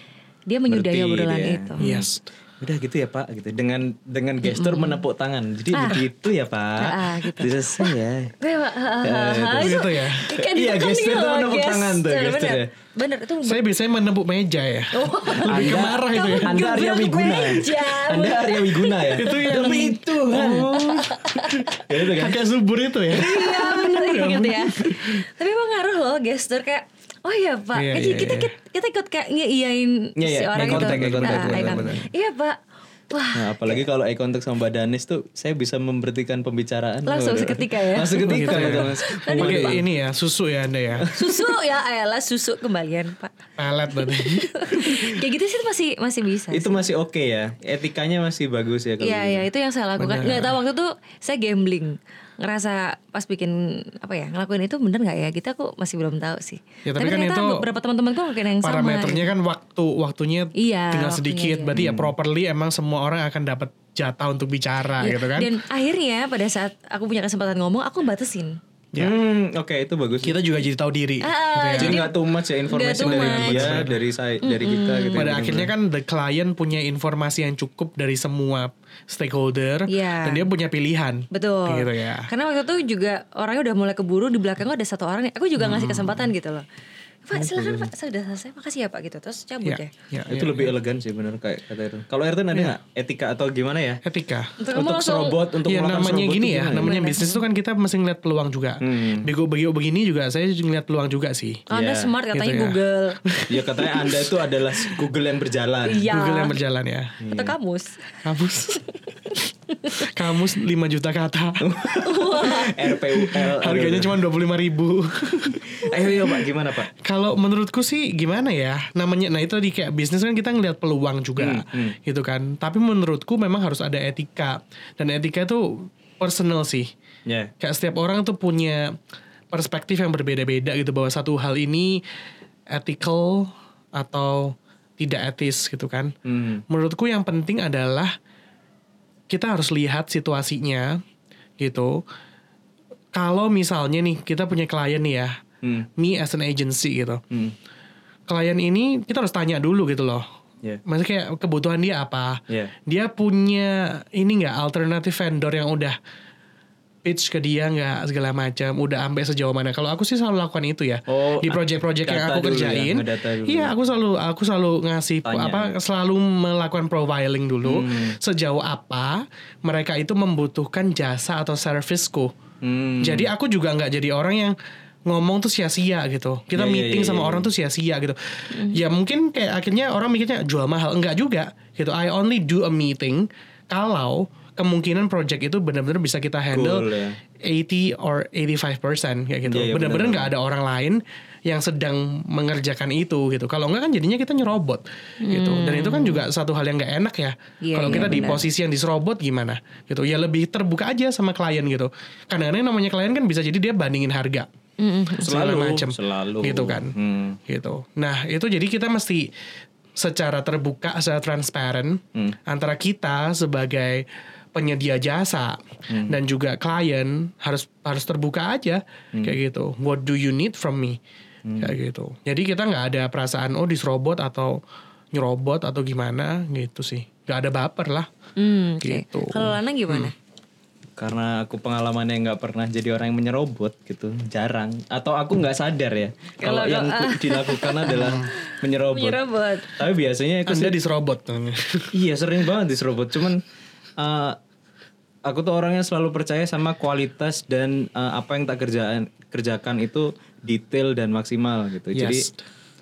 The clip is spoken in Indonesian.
Dia menyudahi Berarti obrolan dia- Iya. itu Yes. Udah gitu ya Pak, gitu dengan dengan gestur menepuk tangan. Jadi begitu ya Pak. Ah, gitu. Selesai ya. Gue "Ah, ha- ha- ha- ha- terus itu gitu ya? kan- Iya, kan gestur gitu tuh loh, menepuk tangan tuh, gestur, gestur bener. ya. Bener itu Saya biasanya menempuk meja ya. Lebih ke marah itu ya. Anda Arya Wiguna ya? Meja, Anda Arya Wiguna ya? Itu yang- Demi itu Oh. kan. ya itu kan. Kakek subur itu ya. Iya bener gitu ya Tapi emang ngaruh loh gestur kayak Oh iya pak Iya, Kayak iya, kita, iya. kita, kita ikut kayak ngeiyain Iya, iya, si orang make itu contact, make contact, Ah, bener, eye contact. bener. Iya pak Wah Nah, apalagi kalau eye contact sama Mbak Danis tuh saya bisa memberhentikan pembicaraan. Langsung Waduh. seketika ya? Langsung seketika Gitu gitu, ya. Mas. Pakai ini ya, susu ya Anda ya. Susu ya elah susu kembalian pak Pelet berarti. Kayak gitu sih masih masih bisa Iya, Itu masih oke ya. Etikanya masih bagus ya kalau. Iya gitu. iya itu yang saya lakukan Gak tahu waktu itu saya gambling Ngerasa pas bikin apa ya ngelakuin itu bener nggak ya gitu aku masih belum tahu sih Ya, tapi kan ternyata itu beberapa teman-temanku ngelakuin yang sama gitu. Parameternya kan waktu, waktunya Iya, tinggal waktunya sedikit. aja. Berarti ya properly emang semua orang akan dapat jatah untuk bicara Iya, gitu kan. Dan akhirnya pada saat aku punya kesempatan ngomong aku batasin Ya. Hmm, oke itu bagus. Kita juga jadi tahu diri. Ah, gitu ya. Jadi Jadi- nggak too much ya informasi Nggak too dari much. dia, dari saya, dari kita gitu. Pada akhirnya kan the client punya informasi yang cukup dari semua stakeholder Iya. dan dia punya pilihan. Betul. Gitu ya. Karena waktu itu juga orangnya udah mulai keburu di belakang gua ada satu orang nih. Aku juga ngasih Hmm. kesempatan gitu loh. Pak Gitu. silakan pak, saya udah selesai. Makasih ya pak gitu. Terus cabut Ya, deh. ya, itu ya. lebih elegan sih bener kayak kata Erton. Kalau Erton Iya. ada nggak etika atau gimana ya? etika. Untuk kamu langsung serobot untuk ya melakukan namanya serobot gini itu ya, gimana namanya bisnis itu kan kita mesti ngeliat peluang juga. Bego-bego begini juga saya ngeliat peluang juga sih. Oh, Anda Ya, smart katanya gitu ya. Google Ya katanya Anda itu adalah Google yang berjalan. Iya. Google yang berjalan ya. atau kamus. Kamus. Kamus 5 juta kata. RPUL. Harganya cuma 25 ribu. Ayo ayo Eh, iya, Pak, gimana Pak? Kalau menurutku sih gimana ya namanya, nah itu tadi kayak bisnis kan kita ngeliat peluang juga, gitu kan. Tapi menurutku memang harus ada etika dan etika itu personal sih. Ya. Kayak setiap orang tuh punya perspektif yang berbeda-beda gitu bahwa satu hal ini ethical atau tidak etis gitu kan. Hmm, Menurutku yang penting adalah kita harus lihat situasinya gitu. Kalau misalnya nih kita punya klien nih ya, Hmm. me as an agency gitu. Hmm. Klien ini kita harus tanya dulu gitu loh. Ya. Maksudnya kayak kebutuhan dia apa? Iya. Dia punya ini nggak alternatif vendor yang udah pitch ke dia nggak segala macam udah ampe sejauh mana kalau aku sih selalu lakukan itu ya Oh, di project-project yang data aku dulu ya, kerjain ngedata dulu. iya aku selalu aku selalu ngasih Tanya. Hmm. apa selalu melakukan profiling dulu sejauh apa mereka itu membutuhkan jasa atau servisku Hmm. jadi aku juga nggak jadi orang yang ngomong tuh sia-sia gitu. Kita Iya, iya, meeting iya, sama iya. orang tuh sia-sia gitu. Mm-hmm. Ya mungkin kayak akhirnya orang mikirnya jual mahal enggak juga gitu. I only do a meeting kalau kemungkinan project itu benar-benar bisa kita handle Goal, ya. 80 or 85% kayak gitu. Iya, iya, benar-benar benar. nggak ada orang lain yang sedang mengerjakan itu gitu. Kalau enggak kan jadinya kita nyerobot gitu. Dan itu kan juga satu hal yang nggak enak ya. Hmm. Iya, kalau iya, kita di benar. posisi yang diserobot gimana gitu ya lebih terbuka aja sama klien gitu kadang-kadang yang namanya klien kan bisa jadi dia bandingin harga segala Selalu, macam selalu. gitu kan Hmm. gitu nah itu jadi kita mesti secara terbuka secara transparan Hmm. antara kita sebagai penyedia jasa Hmm. dan juga klien harus harus terbuka aja Hmm. kayak gitu what do you need from me kayak gitu jadi kita nggak ada perasaan oh diserobot atau nyerobot atau gimana gitu sih Gak ada baper lah Hmm, oke. Gitu. Hmm. Kalau Lana gimana? karena aku pengalamannya nggak pernah jadi orang yang menyerobot gitu jarang atau aku nggak sadar ya kalau Kalau- yang ku- dilakukan adalah menyerobot. Menyerobot. tapi biasanya aku Anda sih- diserobot namanya. iya sering banget diserobot cuman eh, aku tuh orangnya selalu percaya sama kualitas dan eh, apa yang tak kerjaan kerjakan itu detail dan maksimal gitu jadi Yes.